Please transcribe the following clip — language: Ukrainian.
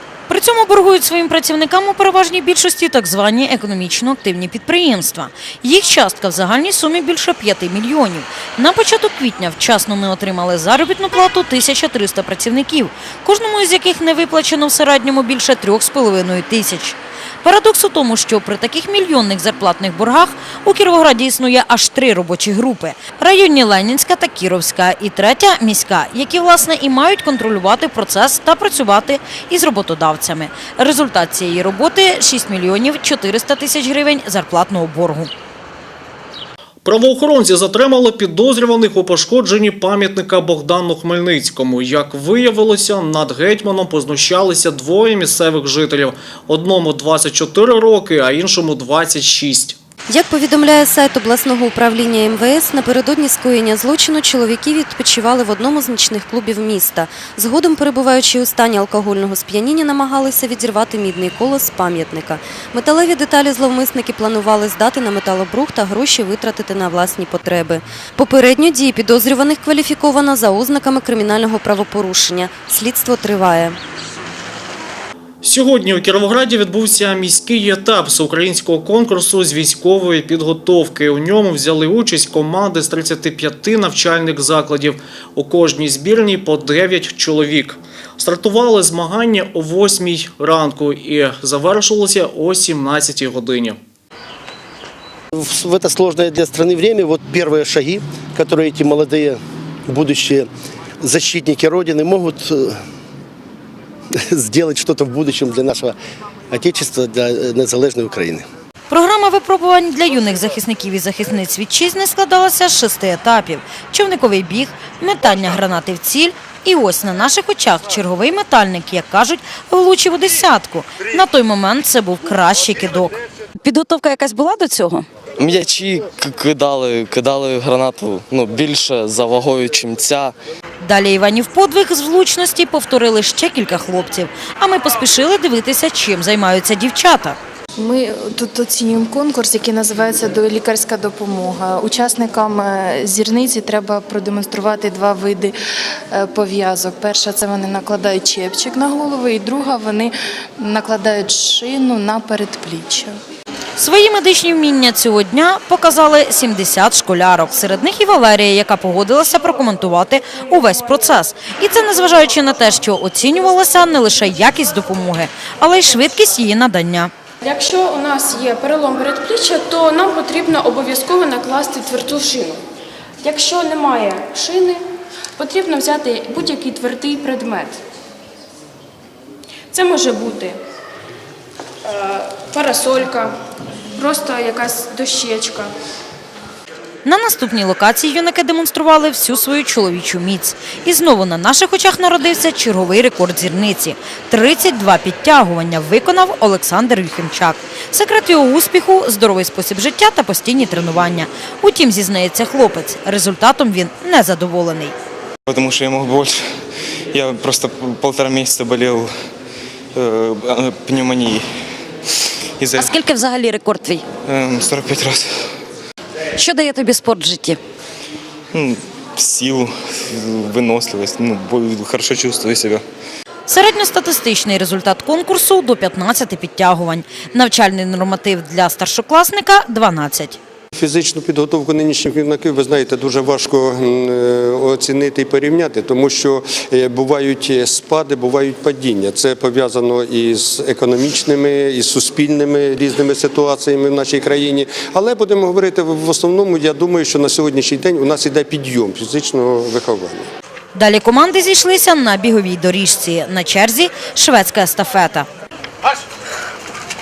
При цьому боргують своїм працівникам у переважній більшості так звані економічно активні підприємства. Їх частка в загальній сумі більше 5 мільйонів. На початок квітня вчасно не отримали заробітну плату 1300 працівників, кожному із яких не виплачено в середньому більше 3,5 тисяч. Парадокс у тому, що при таких мільйонних зарплатних боргах у Кіровограді існує аж три робочі групи: районні Ленінська та Кіровська, і третя міська, які власне і мають контролювати процес та працювати із роботодавцями. Результат цієї роботи 6 мільйонів 400 тисяч гривень зарплатного боргу. Правоохоронці затримали підозрюваних у пошкодженні пам'ятника Богдану Хмельницькому. Як виявилося, над гетьманом познущалися двоє місцевих жителів. Одному 24 роки, а іншому 26. Як повідомляє сайт обласного управління МВС, напередодні скоєння злочину чоловіки відпочивали в одному з нічних клубів міста. Згодом, перебуваючи у стані алкогольного сп'яніння, намагалися відірвати мідний колос пам'ятника. Металеві деталі зловмисники планували здати на металобрух та гроші витратити на власні потреби. Попередньо дії підозрюваних кваліфіковано за ознаками кримінального правопорушення. Слідство триває. Сьогодні у Кіровограді відбувся міський етап всеукраїнського конкурсу з військової підготовки. У ньому взяли участь команди з 35 навчальних закладів. У кожній збірній по 9 чоловік. Стартували змагання о 8 ранку і завершилося о 17 годині. В это сложное для страны время вот первые шаги, які эти молоді, будучі защитники родини, можуть. Э, сделать что-то в будущем для нашего Отечества, для э, незалежной Украины. Програма випробувань для юних захисників і захисниць вітчизни складалася з шести етапів: човниковий біг, метання гранати в ціль. І ось на наших очах черговий метальник, як кажуть, влучив у десятку. На той момент це був кращий кидок. Підготовка якась була до цього? М'ячі кидали, кидали гранату ну, більше за вагою, чим ця. Далі Іванів подвиг з влучності повторили ще кілька хлопців. А ми поспішили дивитися, чим займаються дівчата. Ми тут оцінюємо конкурс, який називається «Лікарська допомога. Учасникам е, зірниці треба продемонструвати два види е, пов'язок. Перша це вони накладають чепчик на голову, і друга вони накладають шину на передпліччя. Свої медичні вміння цього дня показали 70 школярок. Серед них і Валерія, яка погодилася прокоментувати увесь процес. І це незважаючи на те, що оцінювалася не лише якість допомоги, але й швидкість її надання. Якщо у нас є перелом передпліччя, то нам потрібно обов'язково накласти тверду шину. Якщо немає шини, потрібно взяти будь-який твердий предмет. Це може бути парасолька, просто якась дощечка. На наступній локації юнаки демонстрували всю свою чоловічу міць. І знову на наших очах народився черговий рекорд зірниці. 32 підтягування виконав Олександр Юхимчак. Секрет його успіху – здоровий спосіб життя та постійні тренування. Утім, зізнається хлопець, результатом він не задоволений. Потому что я мог больше. Я просто полтора месяца болел э, пневмонией. Из-за А скільки взагалі рекорд твій? э, 45 раз. Що дає тобі спорт в житті? Силу, выносливость. Ну, бо- хорошо чувствую себе. Середньостатистичний результат конкурсу – до 15 підтягувань. Навчальний норматив для старшокласника – 12. Фізичну підготовку нинішніх юнаків, ви знаєте, дуже важко е, оцінити і порівняти, тому що е, бувають спади, бувають падіння. Це пов'язано із економічними, і суспільними різними ситуаціями в нашій країні. Але будемо говорити в основному, я думаю, що на сьогоднішній день у нас іде підйом фізичного виховання. Далі команди зійшлися на біговій доріжці. На черзі – шведська естафета.